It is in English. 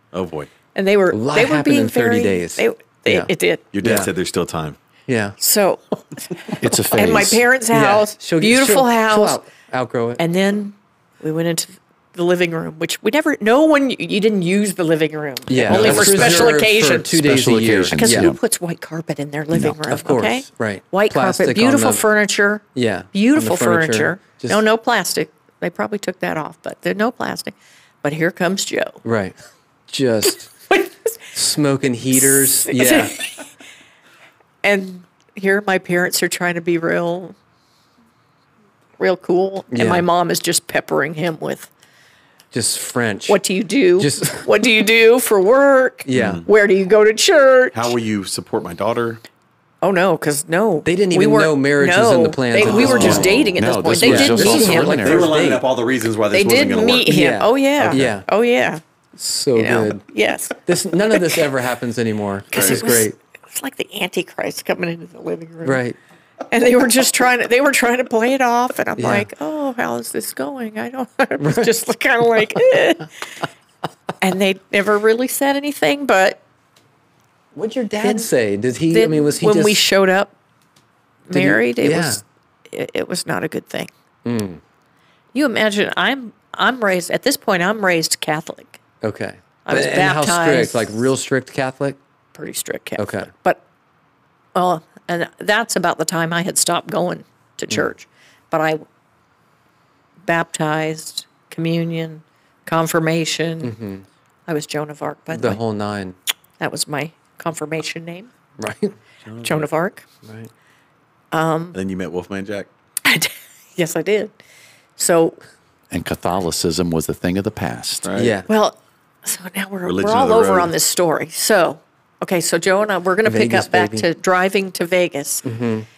Oh boy, and they were Uh, lot they were happened being in 30 very, days. they, they, Yeah. it did your dad Yeah. said there's still time. Yeah. so It's a phase. And my parents' Yeah. house, She'll- beautiful she'll- she'll house. out- outgrow it. and then we went into the living room, which we never. No one. You didn't use the living room. yeah. only that's for special reserved for occasions. two days Special a year. occasions, because yeah. who puts white carpet in their living room? of course, okay? right. White Plastic on carpet, beautiful the- furniture. Yeah, on the beautiful furniture, furniture. just- no, no plastic. They probably took that off, but there's no plastic. But here comes Joe. Right. Just smoking heaters. Yeah. and here my parents are trying to be real real cool and Yeah. my mom is just peppering him with Just French. what do you do Just- what do you do for work Yeah. where do you go to church How will you support my daughter? oh no because no They didn't we even weren't- know marriage was in the plans they- at we this were just point. dating at No, this point this they was did just meet also him preliminary. They were First lining date. up all the reasons why this they wasn't did going to work. meet him Yeah. oh yeah Yeah. oh yeah so you know, good. yes This none of this ever happens anymore. This is It was- great. it's like the antichrist coming into the living room Right. and they were just trying to they were trying to play it off and i'm Yeah. like oh how is this going i don't i was just kind of like eh. and they never really said anything but What'd your dad say? Did he? I then mean, was he when just? we showed up he- married it yeah. Mm. was it, it was not a good thing you imagine i'm i'm raised at this point i'm raised catholic okay. I was and how strict? baptized. Like real strict Catholic? pretty strict catholic Okay. but well and that's about the time i had stopped going to Mm. church but i baptized, communion, confirmation. I was Joan of Arc, by the, Mm-hmm. The way. whole nine. that was my confirmation name, Right. Joan of Arc. Right. And then you met Wolfman Jack. Yes, I did. So, And Catholicism was a thing of the past. Right. Yeah. well, so now we're, Religion we're of all the over road. on this story. So, okay, so Joe and I, we're going to pick Vegas, up back baby. to driving to Vegas. Mm-hmm.